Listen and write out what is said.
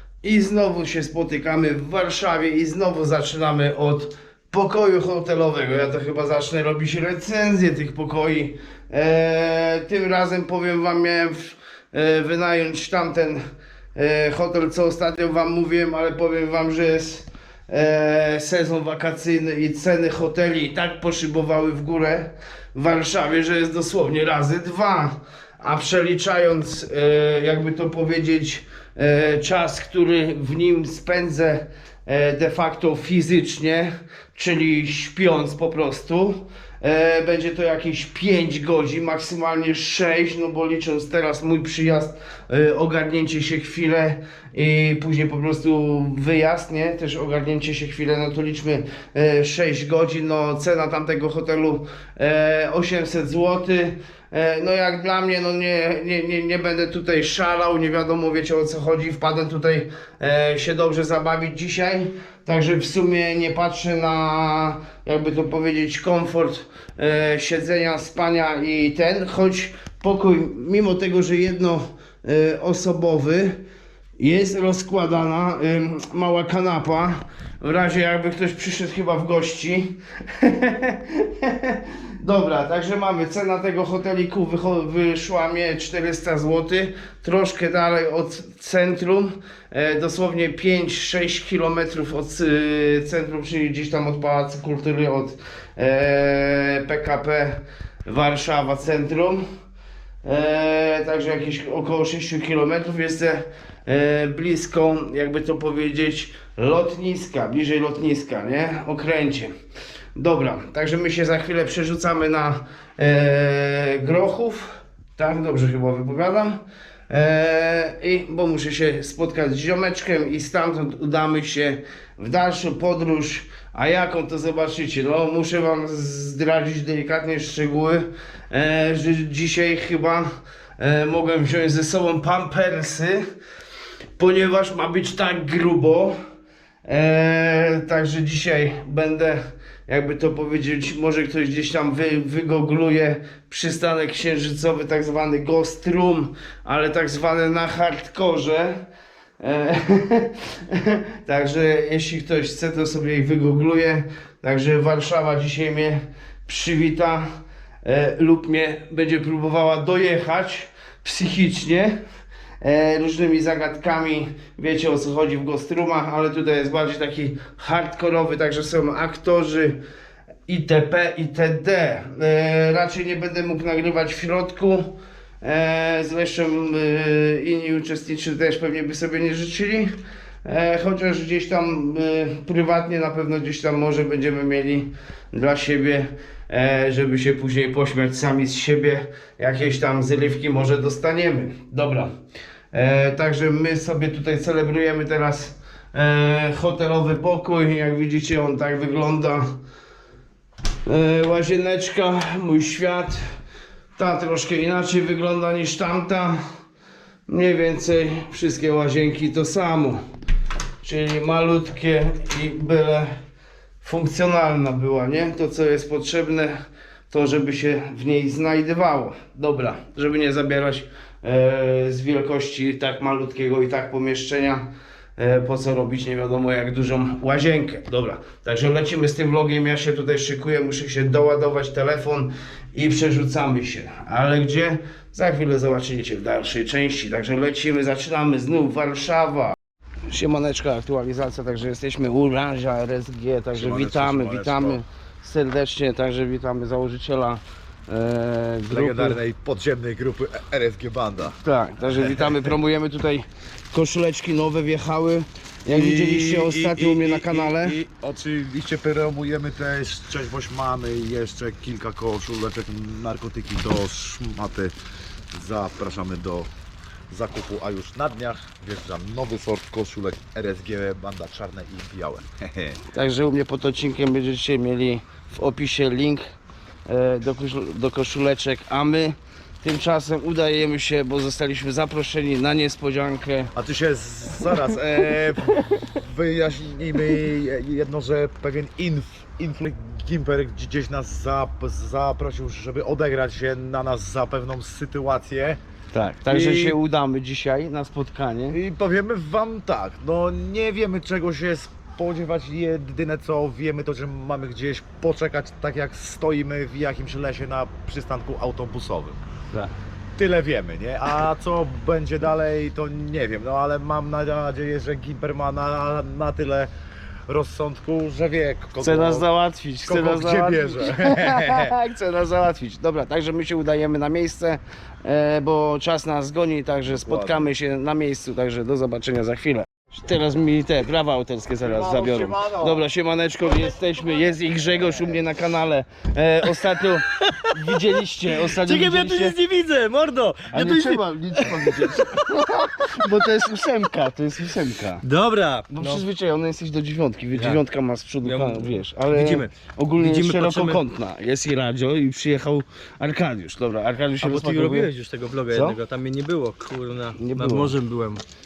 i znowu się spotykamy w Warszawie i znowu zaczynamy od pokoju hotelowego. Ja to chyba zacznę robić recenzję tych pokoi. Eee, tym razem powiem wam, miałem w, e, wynająć tamten e, hotel, co ostatnio wam mówiłem, ale powiem wam, że jest e, sezon wakacyjny i ceny hoteli i tak poszybowały w górę w Warszawie, że jest dosłownie razy dwa. A przeliczając, e, jakby to powiedzieć, e, czas, który w nim spędzę e, de facto fizycznie, czyli śpiąc po prostu, e, będzie to jakieś 5 godzin, maksymalnie 6, no bo licząc teraz mój przyjazd, e, ogarnięcie się chwilę i później po prostu wyjazd, nie? Też ogarnięcie się chwilę, no to liczmy e, 6 godzin, no cena tamtego hotelu e, 800 zł. E, No jak dla mnie, no nie, nie, nie, nie będę tutaj szalał, nie wiadomo wiecie o co chodzi, wpadłem tutaj e, się dobrze zabawić dzisiaj, także w sumie nie patrzę na, jakby to powiedzieć, komfort e, siedzenia, spania i ten, choć pokój, mimo tego, że jedno e, jest rozkładana mała kanapa, w razie jakby ktoś przyszedł chyba w gości. Dobra, także mamy cena tego hoteliku wyszła mnie 400 zł, troszkę dalej od centrum, e, dosłownie 5-6 km od y, centrum, czyli gdzieś tam od Pałacu Kultury, od e, PKP Warszawa Centrum. E, także jakieś około 6 km jest e, blisko, jakby to powiedzieć, lotniska, bliżej lotniska, nie? Okręcie. Dobra, także my się za chwilę przerzucamy na e, Grochów. Tak, dobrze chyba wypowiadam. E, I bo muszę się spotkać z ziomeczkiem i stamtąd udamy się w dalszą podróż. A jaką to zobaczycie? No, muszę Wam zdradzić delikatnie szczegóły, e, że dzisiaj chyba e, mogłem wziąć ze sobą pampersy, ponieważ ma być tak grubo. E, także dzisiaj będę, jakby to powiedzieć, może ktoś gdzieś tam wy, wygogluje przystanek księżycowy, tak zwany Ghost Room, ale tak zwany na hardkorze. E, Także jeśli ktoś chce, to sobie ich. Także Warszawa dzisiaj mnie przywita e, lub mnie będzie próbowała dojechać psychicznie e, różnymi zagadkami. Wiecie o co chodzi w Gostrumach, ale tutaj jest bardziej taki hardkorowy, także są aktorzy itp. itd. E, raczej nie będę mógł nagrywać w środku. E, zresztą e, inni uczestnicy też pewnie by sobie nie życzyli. E, chociaż gdzieś tam e, prywatnie na pewno gdzieś tam może będziemy mieli dla siebie, e, żeby się później pośmiać sami z siebie. Jakieś tam zrywki może dostaniemy. Dobra. E, także my sobie tutaj celebrujemy teraz e, hotelowy pokój. Jak widzicie on tak wygląda. E, łazieneczka, mój świat. Ta troszkę inaczej wygląda niż tamta. Mniej więcej wszystkie łazienki to samo. Czyli malutkie i byle funkcjonalna była, nie? To co jest potrzebne, to żeby się w niej znajdowało. Dobra, żeby nie zabierać z wielkości tak malutkiego i tak pomieszczenia. E, po co robić nie wiadomo jak dużą łazienkę. Dobra, także lecimy z tym vlogiem. Ja się tutaj szykuję, muszę się doładować telefon i przerzucamy się. Ale gdzie? Za chwilę zobaczycie w dalszej części. Także lecimy, zaczynamy znów Warszawa. Siemaneczka, aktualizacja, także jesteśmy u Ranża RSG, także Siemaneczko, witamy, siemaneczko. witamy serdecznie, także witamy założyciela e, grupy. legendarnej podziemnej grupy RSG Banda. Tak, także witamy, promujemy tutaj koszuleczki nowe wjechały, jak widzieliście ostatnio u mnie na kanale. I, i oczywiście promujemy też trzeźwość mamy i jeszcze kilka koszuleczek, narkotyki do szmaty. Zapraszamy do zakupu, a już na dniach wjeżdża nowy sort koszulek RSG Banda czarne i białe. Hehe. Także u mnie pod odcinkiem będziecie mieli w opisie link do, koszul- do koszuleczek, a my Tymczasem udajemy się, bo zostaliśmy zaproszeni na niespodziankę. A tu się z- zaraz e, wyjaśnijmy jedno, że pewien inf, infl Gimper gdzieś nas zap, zaprosił, żeby odegrać się na nas za pewną sytuację. Tak, także I- się udamy dzisiaj na spotkanie. I powiemy wam tak, no nie wiemy czego się spodziewać, jedyne co wiemy to, że mamy gdzieś poczekać tak jak stoimy w jakimś lesie na przystanku autobusowym. Tak. Tyle wiemy, nie? A co będzie dalej, to nie wiem, no ale mam nadzieję, że Gimper ma na, na tyle rozsądku, że wie kogo, Chce nas załatwić, chce kogo nas gdzie załatwić. bierze. chce nas załatwić. Dobra, także my się udajemy na miejsce, e, bo czas nas goni, także spotkamy się na miejscu, także do zobaczenia za chwilę. Teraz mi te prawa autorskie zaraz zabiorą. siemano. Dobra, siemaneczko, jesteśmy, jest i Grzegorz u mnie na kanale. E, ostatnio widzieliście, ostatnio Czekaj, ja tu widzieliście... nic nie widzę, mordo! A Ja tu nie nic nie... trzeba, nie trzeba widzieć. Bo to jest ósemka, to jest ósemka. Dobra, Bo no. przyzwyczajony jesteś do dziewiątki, wie, Ja. dziewiątka ma z przodu, Ja- kan- wiesz, ale Widzimy. ogólnie Widzimy, jest szerokokątna. Jest i radio i przyjechał Arkadiusz. Dobra, Arkadiusz się A bo ty rozpakowuje. robiłeś już tego vloga Co? jednego, tam mnie nie było, kurna. Nie Nad było. morzem byłem.